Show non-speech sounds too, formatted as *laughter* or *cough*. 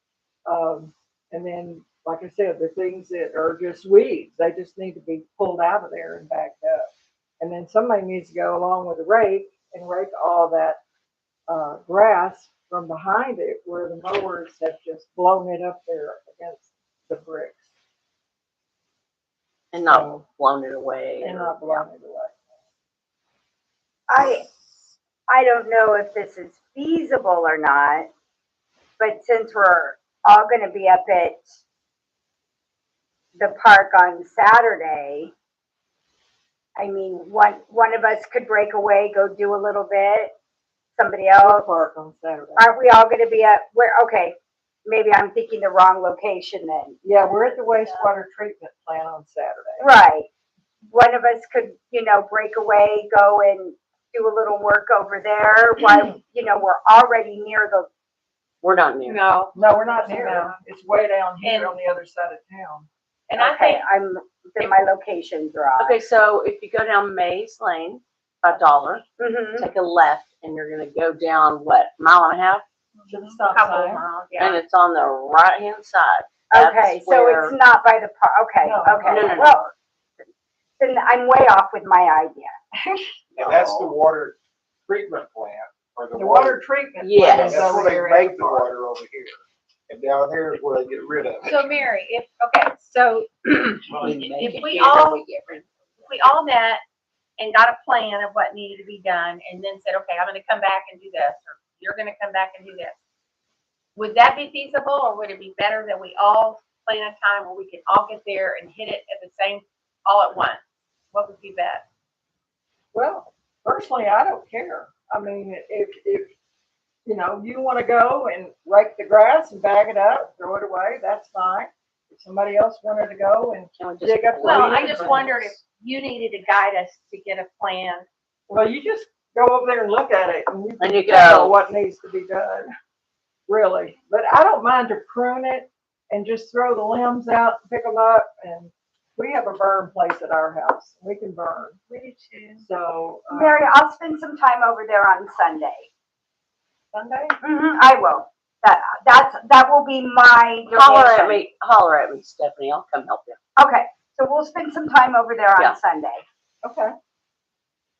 Um, and then, like I said, the things that are just weeds, they just need to be pulled out of there and backed up. And then somebody needs to go along with a rake and rake all that uh, grass from behind it where the mowers have just blown it up there against the bricks. And not So, blown it away. and or- not blown it away. I, I don't know if this is feasible or not, but since we're all gonna be up at the park on Saturday, I mean, one, one of us could break away, go do a little bit, somebody Dog else. park on Saturday. Aren't we all gonna be at, where, okay, maybe I'm thinking the wrong location then. Yeah, we're at the wastewater treatment plant on Saturday. Right. One of us could, you know, break away, go and do a little work over *clears throat* there while, you know, we're already near the We're not near. No, No, we're not near them. It's way down here And- on the other side of town. and I okay, think, I'm, then my locations are off. Okay, so if you go down Maze Lane, a dollar, Mhm. take a left and you're gonna go down, what, mile and a half? To the stop Mhm. couple of sign. miles, yeah. And it's on the right-hand side. That's Okay, so where- it's not by the par, okay, No, no, no, okay, no. well, then I'm way off with my idea. And that's the water treatment plant or the The water. water treatment. plant Yes. is That's over where there they at make the the park. water over here. And down there is where they get rid of it. So Mary, if, okay, so We If make it we here, all- we get rid of if we all met and got a plan of what needed to be done and then said, okay, I'm gonna come back and do this, or you're gonna come back and do this. Would that be feasible or would it be better that we all plan a time where we can all get there and hit it at the same, all at once? What would be best? Well, personally, I don't care. I mean, if, if, you know, you want to go and rake the grass and bag it up, throw it away, that's fine. If somebody else wanted to go and, it. Can we just dig up the blow Well, Well, I we- just wondered if you needed to guide us to get a plan. well, you just go over there and look at it and you And you figure out go. What needs to be done, really. But I don't mind to prune it and just throw the limbs out, pick them up and we have a burn place at our house. We can burn. We do too. So. um, Mary, I'll spend some time over there on Sunday. Sunday? Mhm, I will. That, that's, that will be my Holler at location. me, holler at me, Stephanie, I'll come help you. Okay, so we'll spend some time over there Yeah. on Sunday. Okay.